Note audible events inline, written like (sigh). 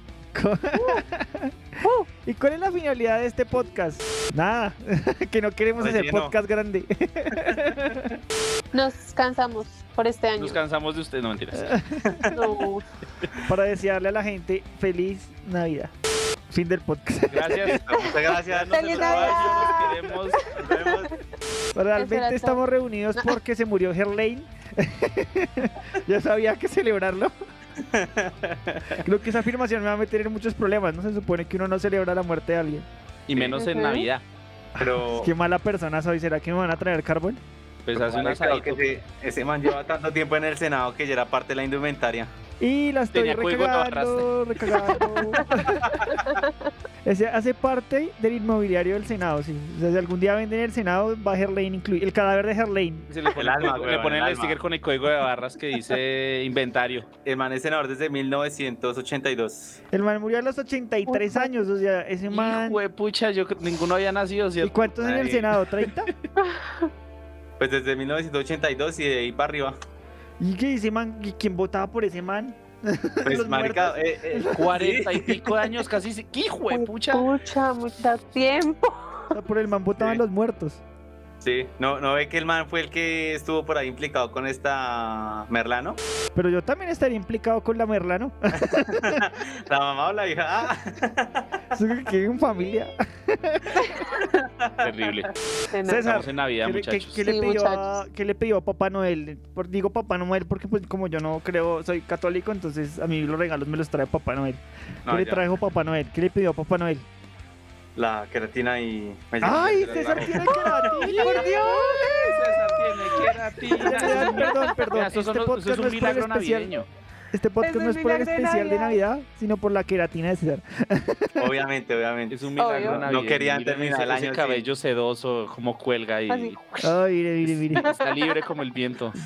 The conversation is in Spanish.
Uh, ¿Y cuál es la finalidad de este podcast? Nada, (laughs) que no queremos Pues hacer Relleno. podcast grande. (laughs) Nos cansamos por este año. Nos cansamos de ustedes, no mentiras. No. para desearle a la gente feliz Navidad. Fin del podcast. (laughs) Gracias. Muchas gracias. No se ¡Feliz nos vayan, Navidad! los queremos. Nos vemos. Realmente Espera, estamos chao. reunidos No. porque se murió Herlane. (laughs) Yo sabía que (laughs) celebrarlo. Creo que esa afirmación me va a meter en muchos problemas. No se supone que uno no celebra la muerte de alguien. Y menos en Ujú. Navidad. Pero Qué mala persona soy. ¿Será que me van a traer carbón? Pues hace un Vale, creo asadito. que ese, ese man lleva tanto tiempo en el Senado que ya era parte de la indumentaria. Y la estoy Tenía código, te recagando, recagando. Ese hace parte del inmobiliario del Senado, sí. O sea, si algún día venden el Senado, va Herlane incluido. El cadáver de Herlane. Se le (laughs) ponen El alma, el, weón, le ponen el el alma. sticker con el código de barras que (laughs) dice inventario. El man es senador desde 1982. El man murió a los 83 años. O sea, ese man... Hijo de pucha, yo creo- ninguno había nacido, ¿Y ¿cierto? cuántos en el Ay. Senado? ¿30? Pues desde 1982 y de ahí (laughs) para arriba. ¿Y qué dice man? ¿Y quién votaba por ese man? Pues Los marica, eh, eh, 40 y pico de años casi. se- ¿Qué hijo de pucha? Pucha, mucho tiempo. O sea, por el man votaban Sí. los muertos. sí, no, no ve que el man fue el que estuvo por ahí implicado con esta Merlano, Pero yo también estaría implicado con la (laughs) Merlano. la mamá o la hija. Ah, Eso que quede en familia. Terrible. César, Estamos en Navidad, ¿Qué, le- qué- muchachos. qué le Sí, pidió a, muchachos. qué le pidió a Papá Noel? Por- digo Papá Noel porque pues como yo no creo, soy católico, entonces a mí los regalos me los trae Papá Noel. ¿Qué no, le ya. trajo Papá Noel? ¿Qué le pidió a Papá Noel? la queratina y. ¡Ay, la- César tiene queratina, (laughs) por Dios! (laughs) César tiene Ya, queratina. ya, Perdón, perdón. Mira, Este eso son los- eso podcast es no es un por el milagro especial. navideño. Este podcast Eso es no es un por el milagro de especial de Navidad. Navidad, sino por la queratina de César. Obviamente, obviamente. Es un Obvio. milagro No navideño. querían Miren terminar el ese- año Ese así. cabello sedoso, como cuelga y Así. Ay, mire, mire, (laughs) mire. está libre como el viento.